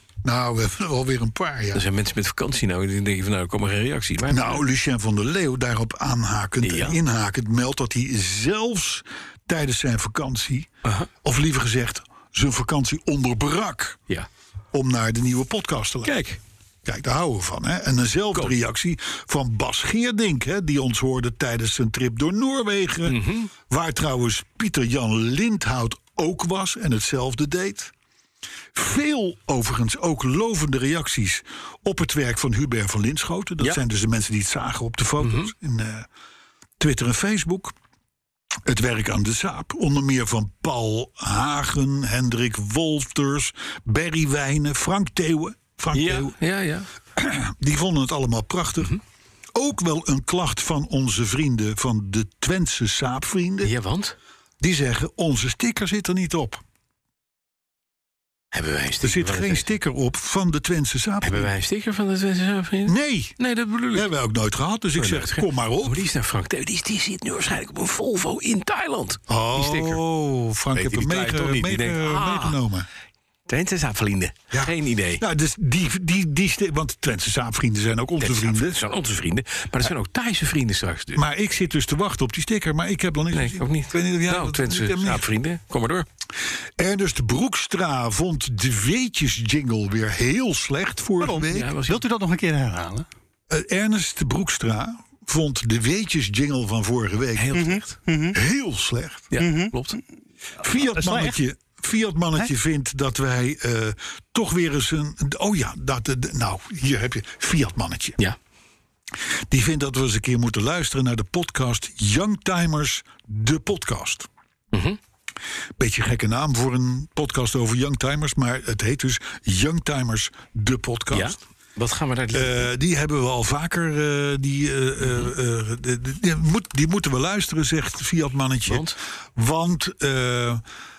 Nou, we hebben er alweer een paar, ja. Er zijn mensen met vakantie nou. Die denken van, nou, er komt maar geen reactie. Maar Nou, Lucien van der Leeuw, daarop aanhakend Ja. en inhakend... meldt dat hij zelfs tijdens zijn vakantie... of liever gezegd, zijn vakantie onderbrak... ja. om naar de nieuwe podcast te luisteren. Kijk. Kijk, daar houden we van. Hè? En eenzelfde reactie van Bas Geerdink... Hè, die ons hoorde tijdens zijn trip door Noorwegen... Mhm. waar trouwens Pieter-Jan Lindhout ook was en hetzelfde deed. Veel overigens ook lovende reacties op het werk van Hubert van Linschoten. Dat Ja. Mhm. zijn dus de mensen die het zagen op de foto's in eh, Twitter en Facebook. Het werk aan de zaap. Onder meer van Paul Hagen, Hendrik Wolters, Berry Wijnen, Frank Theeuwen. Frank Ja, Theeuwen, ja, ja. die vonden het allemaal prachtig. Mhm. Ook wel een klacht van onze vrienden, van de Twentse saapvrienden. Ja, want? Die zeggen, onze sticker zit er niet op. Hebben wij een sticker? Er zit van geen de Twente- sticker op van de Twentse Hebben saapvrienden. wij een sticker van de Twente Zaapvrienden? Nee, Nee, dat bedoel dat ik. hebben we ook nooit gehad. Dus ik Oh, zeg, dat- kom maar Oh, op. die is naar Frank Theo. Die, is- die zit nu waarschijnlijk op een Volvo in Thailand. Die sticker. Oh, Frank Weet heeft hem hij die tijd meege- toch niet? meege- Die denkt, ah. meegenomen. Twente Zaapvrienden. Ja. Geen idee. Nou, dus die, die, die, sti- want Twentse saapvrienden zijn ook onze Twente Zaapvrienden vrienden. zijn onze vrienden. Maar dat zijn ook Thaise vrienden straks. Dus. Maar ik zit dus te wachten op die sticker, maar ik heb dan niks Nee, gezien. ook Ik niet. weet niet of jij nou, dat- Twente ik heb niks. Zaapvrienden. Kom maar door. Ernest Broekstra vond de weetjes jingle weer heel slecht vorige week. Ja, was Wilt u dat nog een keer herhalen? Eh, Ernest Broekstra vond de weetjes jingle van vorige week heel slecht. heel slecht. Ja, klopt. Fiat mannetje, Fiat mannetje vindt dat wij eh, toch weer eens een. Oh ja, dat, eh, d- nou, hier heb je Fiat mannetje. Ja. Die vindt dat we eens een keer moeten luisteren naar de podcast Youngtimers, de podcast. Beetje gekke naam voor een podcast over Youngtimers, maar het heet dus Youngtimers, de ja. podcast. Wat gaan we daar... Eh, die hebben we al vaker. eh, die, eh, eh, eh, de- de- die, moet, die moeten we luisteren, zegt Fiat Mannetje. Want? Want, eh,